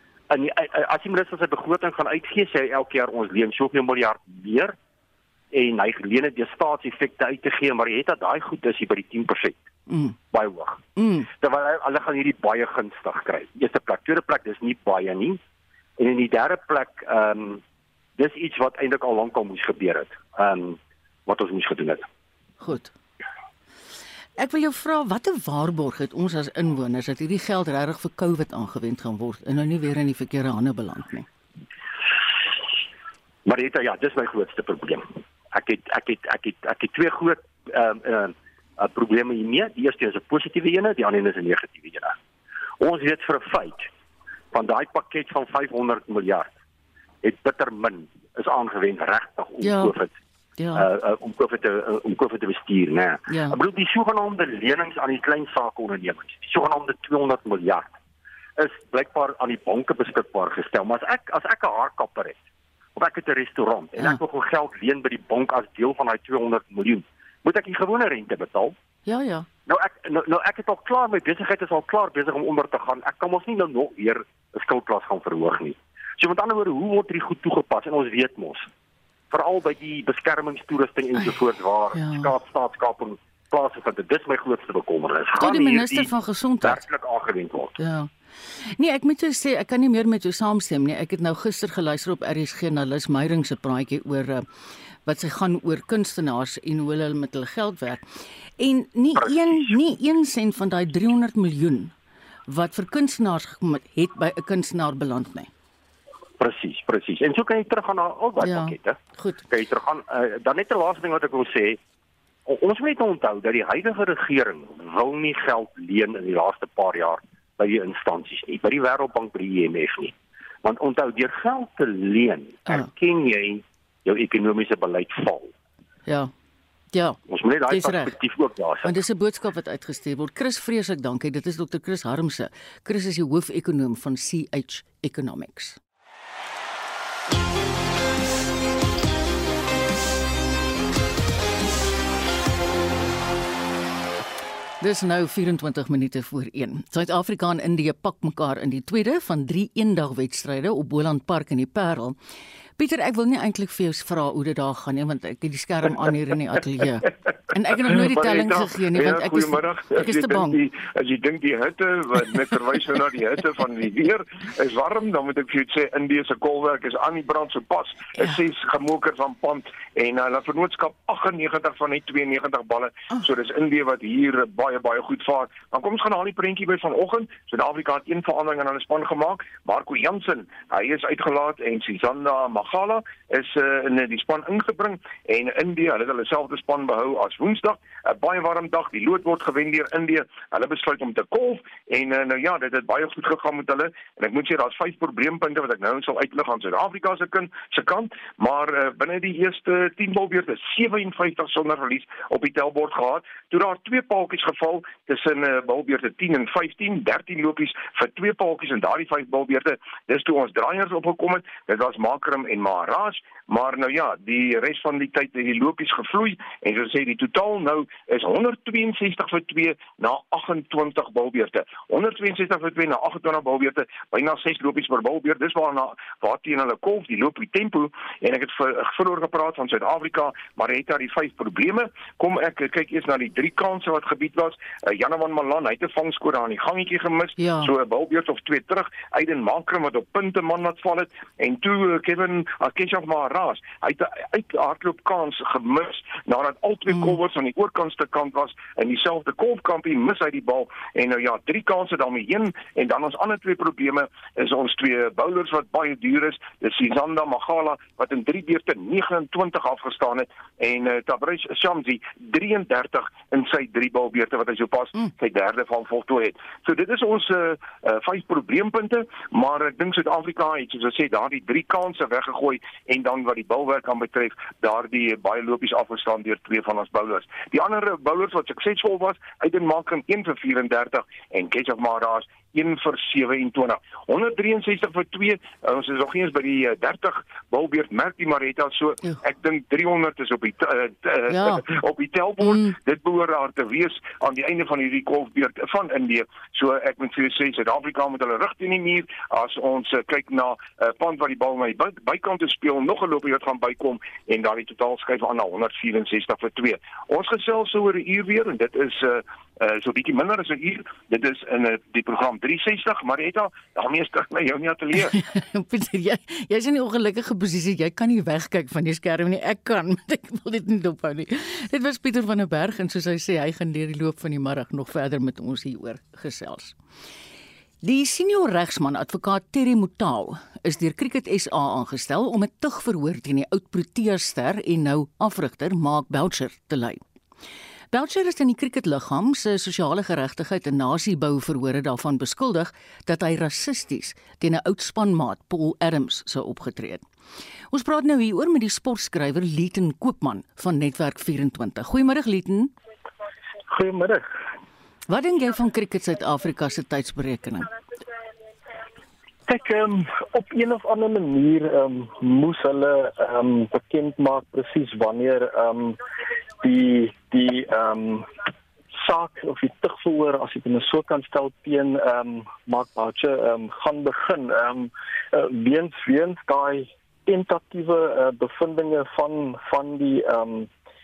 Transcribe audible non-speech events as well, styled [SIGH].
En die- uh, as die minister sy begroting gaan uitgee, sê hy elke jaar ons leen soveel miljard meer en hy leen dit deur staatseffekte uit te gee, maar jy het dat daai goed is hier by die 10% mm. baie hoog Mm. terwyl hy- hulle gaan hierdie baie gunstig kry. Eerste plek, tweede plek dis nie baie nie. En in die derde plek, ehm um, dis iets wat eintlik al lank al moes gebeur het. Ehm um, wat ons moes gedoen het. Goed. Ek wil jou vra watter waarborg het ons as inwoners dat hierdie geld regtig vir COVID aangewend gaan word en nou nie weer in die verkeerde hande beland nie. Maar dit ja, dis my grootste probleem. Ek het ek het ek het ek het twee groot ehm uh, ehm uh, probleme hiermee. Die eerste is 'n positiewe een, die ander is 'n negatiewe een. Ons weet vir 'n feit van daai pakket van 500 miljard het bitter min is aangewend regtig om Ja. COVID Ja. uh, uh, om COVID te uh, om COVID te bestuur, né? Nee. Ja. Ek bedoel die sogenaamde lenings aan die klein saakondernemings, die sogenaamde 200 miljard is blykbaar aan die banke beskikbaar gestel. Maar as ek as ek 'n haarkapper het of ek het 'n restaurant en Ja. ek wil gou geld leen by die bank as deel van daai 200 miljoen, moet ek die gewone rente betaal? Ja, ja. Nou ek nou, nou ek het al klaar my besigheid is al klaar besig om onder te gaan. Ek kan mos nie nou nog weer 'n skuldklas gaan verhoog nie. So met ander woorde, hoe word hierdie goed toegepas? En ons weet mos veral by die beskermingstoerusting ensovoorts waar Ja. ja. staat staatskaping plaasvind. Dis my grootste bekommernis. Tot Gaan die minister van gesondheid. werklik aangewend word? Ja. Nee, ek moet jou sê ek kan nie meer met jou saamstem nie. Ek het nou gister geluister op RSG na Lis Meyering se praatjie oor uh, wat sy gaan oor kunstenaars en hoe hulle met hulle geld werk. En nie Precies. een nie 1 sent van daai 300 miljoen wat vir kunstenaars gekom het, het by 'n kunstenaar beland nie. Presies, presies. En so kan jy teruggaan na al daai Ja. pakkette. Goed. Kan jy teruggaan uh, dan net 'n laaste ding wat ek wil sê. Ons moet onthou dat die huidige regering wil nie geld leen in die laaste paar jaar by die instansies nie, by die Wêreldbank, by die IMF nie. Want onthou, deur geld te leen, Ah. erken jy jou ekonomiese beleid val. Ja. Ja. Ons moet net daai perspektief ook daar Want sit. dis 'n boodskap wat uitgestuur word. Chris vreeslik dankie. Dit is Dr. Chris Harmse. Chris is die hoofekonoom van CH Economics. Dis nou 24 minute voor 1. Suid-Afrika en Indië pak mekaar in die tweede van 3 eendagwedstryde op Boland Park in die Parel. Pieter, ek wil nie eintlik vir jou vra hoe dit daar gaan nie, want ek het die skerm aan hier in die ateljee. En ek het nog [LAUGHS] nooit die telling gegee nie, want ek is ek is te bang. Die, as jy dink die hitte wat net verwys nou na die hitte van die weer is warm, dan moet ek vir jou sê Indië se kolwerk is aan die brand so pas. Ja. Is ses gemoker van pand en hulle uh, vernootskap 98 van die 92 balle. Oh. So dis Indië wat hier baie baie goed vaar. Dan kom ons gaan haal die prentjie by vanoggend. Suid-Afrika het een verandering in hulle span gemaak. Marco Jansen, hy is uitgelaat en Sisanda Magala is uh, in die span ingebring en Indië, hulle het hulle selfde span behou as Woensdag. 'n Baie warm dag. Die lood word gewen deur Indië. Hulle besluit om te kolf en uh, nou ja, dit het baie goed gegaan met hulle en ek moet sê daar's vyf probleempunte wat ek nou sal uitlig aan Suid-Afrika se kind se kant, maar uh, binne die eerste 10 balbeurte 57 sonder verlies op die tellbord gehad. Toe daar twee paaltjies geval tussen uh, balbeurte 10 en 15, 13 lopies vir twee paaltjies en daardie vyf balbeurte. Dis toe ons draaiers opgekom het. Dit was Makram en en Maharaj, maar nou ja, die res van die tyd het die lopies gevloei en soos sê die totaal nou is 162 vir 2 na 28 balbeurte. 162 vir 2 na 28 balbeurte, byna 6 lopies per balbeurt. Dis waarna waarteen hulle kolf, die loop die tempo en ek het vroeër gepraat van Suid-Afrika, maar het daar die vyf probleme. Kom ek kyk eers na die drie kansse wat gebied was. Uh, Janavan Malan, hy het 'n vangskoor aan die gangetjie gemis, ja. so 'n balbeurt of twee terug. Aiden Makram wat op punte man wat val het en toe uh, Kevin Raas. Hy het 'n uithardloop kans gemis nadat al twee mm. kolwers aan die oorkantste kant was in dieselfde kolfkampie mis hy die bal en nou ja, drie kansse daarmee heen en dan ons ander twee probleme is ons twee bowlers wat baie duur is. Dis Sizanda Magala wat in 3 beurte 29 afgestaan het en uh, Tabrish Shamsi 33 in sy 3 balbeurte wat hy sopas mm. sy derde van voltooi het. So dit is ons uh, uh, vyf probleempunte, maar ek dink Suid-Afrika het soos ek sê daardie drie kansse weggegooi en dan wat die bilwerk aan betref, daardie baie lopies afgestaan deur twee van ons bowlers. Die ander bowlers wat suksesvol was, Aiden Markham 1 vir 34 en Ketchup Maras 1 vir 27. 163 vir 2. Uh, ons is nog nie eens by die uh, 30 bilbeerd merk die Maretta so. Ek dink 300 is op die uh, ja. [LAUGHS] op die telbord. Mm. Dit behoort daar te wees aan die einde van hierdie golfbeerd van Indië. So ek moet vir julle sê Suid-Afrika moet hulle rug teen die muur as ons uh, kyk na 'n uh, pand wat die bal my by, bykant te speel nog 'n loopie wat gaan bykom en dan die totaal skuif aan na 164 vir 2. Ons gesels so oor 'n uur weer en dit is uh, uh so bietjie minder as 'n uur. Dit is in uh, die program 360, maar al daarmee is terug na jou nie ateljee. [LAUGHS] Pieter, jy jy's in 'n ongelukkige posisie. Jy kan nie wegkyk van die skerm nie. Ek kan, [LAUGHS] maar ek wil dit nie dophou nie. Dit was Pieter van der Berg en soos hy sê, hy gaan deur die loop van die middag nog verder met ons hieroor gesels. Die senior regsman advokaat Terry Mutau is deur Cricket SA aangestel om 'n tugverhoor teen die oud Proteas ster en nou afrigter Mark Belcher te lei. Belcher is in die cricketliggaam se sosiale geregtigheid en nasiebou verhore daarvan beskuldig dat hy rassisties teen 'n oud spanmaat Paul Adams sou opgetree het. Ons praat nou hier oor met die sportskrywer Leten Koopman van Netwerk 24. Goeiemôre Leten. Goeiemôre. Wat dink jy van Cricket Suid-Afrika se tydsberekening? Ek um, op een of ander manier um, moes hulle um, bekend maak presies wanneer um, die die ehm um, saak of die tugverhoor as ek dit so kan stel teen ehm um, Mark Boucher ehm um, gaan begin ehm um, uh, weens weens daai tentatiewe uh, bevindinge van van die ehm um,